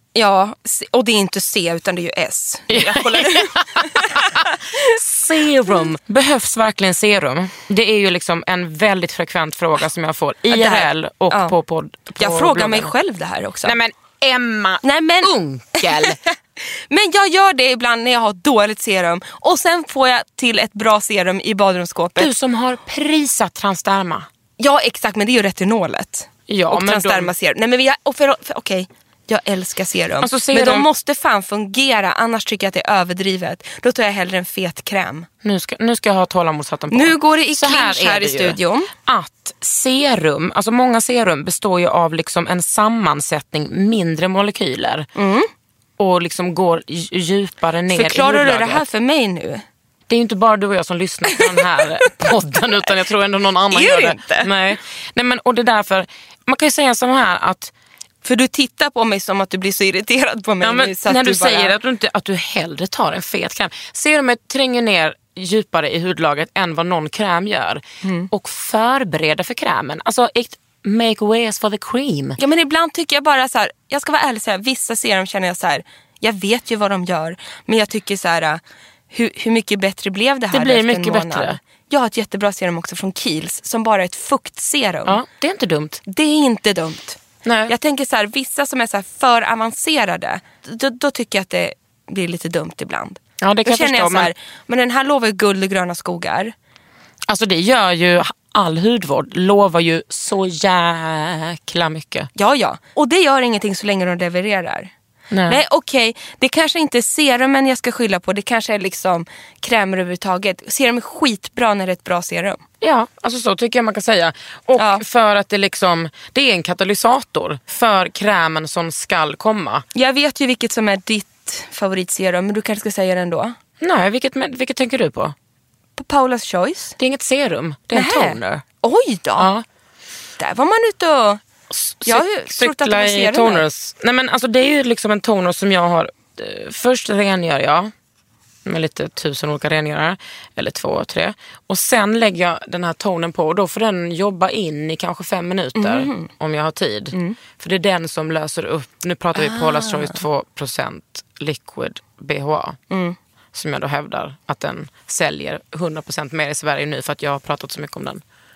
Ja, s- och det är inte C utan det är ju S. Jag kollade. Serum. Behövs verkligen serum? Det är ju liksom en väldigt frekvent fråga som jag får det här- IRL och ja. på podd. På jag frågar mig bloggen. själv det här också. Nej men Emma Nej, men- Unkel. Men jag gör det ibland när jag har dåligt serum och sen får jag till ett bra serum i badrumsskåpet. Du som har prisat Transderma. Ja exakt men det är ju retinolet. Ja, och men de- transderma serum. Nej, men vi har, och för, för, okej, jag älskar serum. Alltså, Men de serum- måste fan fungera annars tycker jag att det är överdrivet. Då tar jag hellre en fet kräm. Nu ska, nu ska jag ha tålamodshatten på. Nu går det i Så här clinch är här det i ju. studion. Att serum, alltså många serum består ju av liksom en sammansättning mindre molekyler. Och liksom går dj- djupare ner i Mm. Förklarar du det hudlagret. här för mig nu? Det är ju inte bara du och jag som lyssnar på den här podden utan jag tror ändå någon annan Är gör det det. inte? Nej. Nej, men, och det är därför, man kan ju säga så här att För du tittar på mig som att du blir så irriterad på mig Ja, men nu. Så att när du, bara, säger att, du inte, att du hellre tar en fet kräm. Serumet tränger ner djupare i hudlagret än vad någon kräm gör och förbereder för krämen. Alltså it make ways for the cream. Ja men ibland tycker jag bara så här, jag ska vara ärlig, så här, vissa serum känner jag så här, jag vet ju vad de gör men jag tycker så här, hur, hur mycket bättre blev det här Det blir efter en mycket månad? bättre. Jag har ett jättebra serum också från Kiehl's som bara är ett fuktserum. Ja, det är inte dumt. Det är inte dumt. Nej. Jag tänker så här, vissa som är så här för avancerade, då, då tycker jag att det blir lite dumt ibland. Ja, det kan Då jag känner förstå, jag så här, men- men... den här lovar ju guld och gröna skogar. Alltså det gör ju all hudvård. Lovar ju så jäkla mycket. Ja, ja. Och det gör ingenting så länge de levererar. Nej. Nej, okej. Det kanske inte är serumen jag ska skylla på. Det kanske är liksom krämer överhuvudtaget. Serum är skitbra när det är ett bra serum. Ja, alltså så tycker jag man kan säga. Och Ja. för att det liksom, det är en katalysator för krämen som skall komma. Jag vet ju vilket som är ditt favoritserum, men du kanske ska säga det ändå. Nej, vilket, men- vilket tänker du på? På Paula's Choice. Det är inget serum, det är en Nähä. toner. Oj då! Ja. Där var man ute och... C- Jag har ju trott att det var i serumet. toners. Nej men alltså det är ju liksom en toner som jag har, eh, först rengör jag med lite tusen olika rengörare, eller två, tre. Och sen lägger jag den här tonen på och då får den jobba in i kanske fem minuter Mhm. om jag har tid. Mm. För det är den som löser upp, nu pratar vi Ah. Paula's Choice 2% liquid BHA. Mm. Som jag då hävdar att den säljer 100% mer i Sverige nu för att jag har pratat så mycket om den.